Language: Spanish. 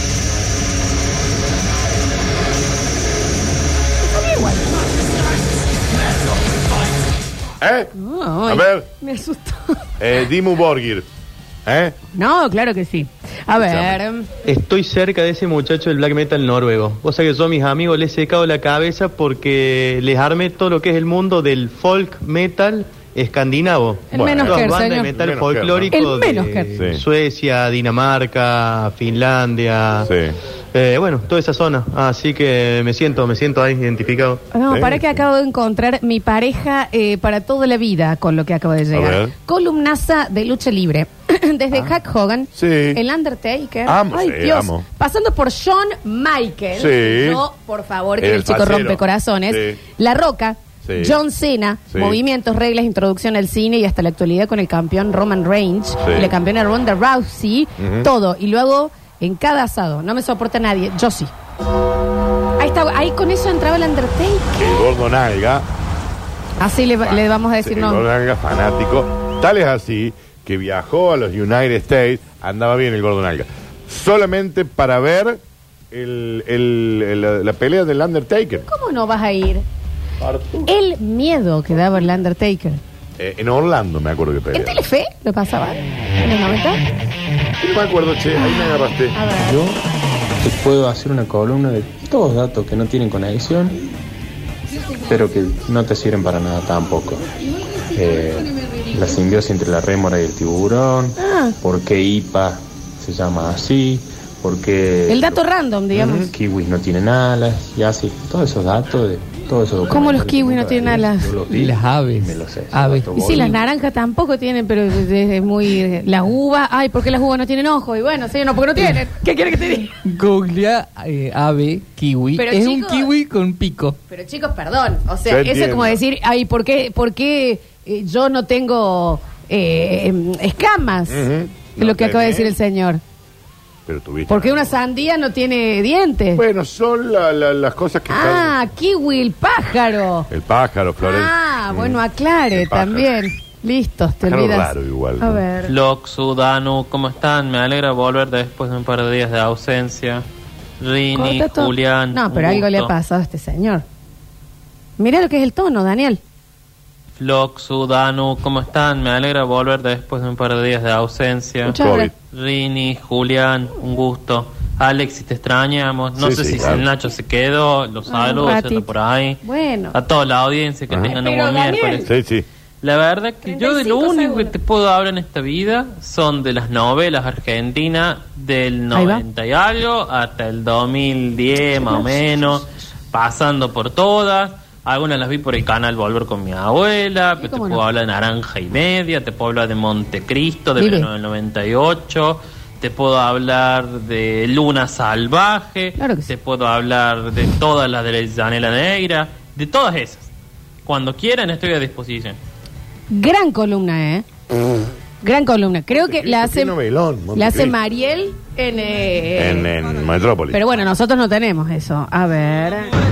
¿Eh? No, A ver. Me asustó. Eh, Dimu Borgir. ¿Eh? No, claro que sí. A ver. Estoy cerca de ese muchacho del black metal noruego. O sea que yo a mis amigos les he secado la cabeza porque les armé todo lo que es el mundo del folk metal escandinavo. El menos Todas que, bandas de señor. metal El menos que, folclórico ¿no? El de menos que. Sí. Suecia, Dinamarca, Finlandia. Eh, bueno, toda esa zona. Así que me siento, me siento ahí identificado. No, para que acabo de encontrar mi pareja eh, para toda la vida con lo que acabo de llegar. ver. Columnaza de lucha libre. Desde Hack Hogan, el Undertaker. Ah. Amo, Ay, sí, Dios. amo. Pasando por Shawn Michael. Sí. No, por favor, que El el chico facero. rompe corazones. Sí. La Roca. Sí. John Cena, Sí. movimientos, reglas, introducción al cine y hasta la actualidad con el campeón Roman Reigns, Sí. y la campeona Ronda Rousey, Ujú. todo. Y lo hago en cada asado. No me soporta nadie, yo sí. Ahí, estaba, ahí con eso entraba el Undertaker. El gordo nalga. Así le, le vamos a decir El gordo no. nalga fanático. Tal es así que viajó a los United States. Andaba bien el gordo nalga. Solamente para ver el- el- el- la, la pelea del Undertaker. ¿Cómo no vas a ir? El miedo que daba el Undertaker. Eh, en Orlando me acuerdo que ¿En peleó. Telefe lo pasaba? ¿En los 90? No me acuerdo, che. Ahí me agarraste. Ah. Yo te puedo hacer una columna de todos datos que no tienen conexión, pero que no te sirven para nada tampoco. Eh, la simbiosis entre la rémora y el tiburón, Ah, por qué IPA se llama así, por qué El dato random, digamos. Eh, Ujú, kiwis no tienen alas, y así, todos esos datos de todos esos ¿Cómo los documentales kiwis no tienen alas? yo los vi, Las aves. me los sé. Aves. Y sí, las naranjas tampoco tienen, pero es, es muy... Las uvas, ay, ¿por qué las uvas no tienen ojos? Y bueno, sí, no, porque no tienen. ¿Qué quiere que te diga? Googlea eh, ave, kiwi. Pero, es un chicos- kiwi con pico. Pero chicos, perdón. O Yo sea, eso es entiendo. como decir, ay, ¿por qué, por qué eh, yo no tengo eh, em, escamas? Ujú. Lo No que acaba de tenés. decir el señor. Pero tuviste. ¿Por qué una sandía no tiene dientes? Bueno, son las cosas que... Ah, kiwi, el pájaro. El pájaro, Mm. Florencia. Ah, bueno, aclare El pájaro. también. Listo, te Pájaro olvidas. raro igual, A ¿no? ver. Loxu, Danu, ¿cómo están? Me alegra volver después de un par de días de ausencia. Rini, Corta todo. Julián. No, un pero algo le ha gusto. pasado a este señor. Mira lo que es el tono, Daniel. Loxu, Danu, ¿cómo están? Me alegra volver después de un par de días de ausencia. Muchas COVID. gracias. Rini, Julián, un gusto. Alex, si te extrañamos. No Sí, sé sí, si claro. el Nacho se quedó. Los Ah, un saludos, ya está ratito. por ahí. Ah, Bueno. A toda la audiencia que tengan un Pero, buen Daniel. miércoles. Sí, sí. La verdad que yo de lo único que te puedo hablar en esta vida son de las novelas argentinas del Ahí va. 90 y algo hasta el 2010 Eh, más o menos, pasando por todas. Algunas las vi por el canal Volver con mi abuela, pero te cómo puedo no. hablar de Naranja y Media, te puedo hablar de Montecristo, de Vive. verano del 98, te puedo hablar de Luna Salvaje, te puedo hablar de todas las de Janela Negra, de todas esas. Cuando quieran estoy a disposición. Gran columna, ¿eh? Gran columna. Creo Este que la hace, la hace Mariel en, eh, En, en Metrópolis. Pero bueno, nosotros no tenemos eso. A ver.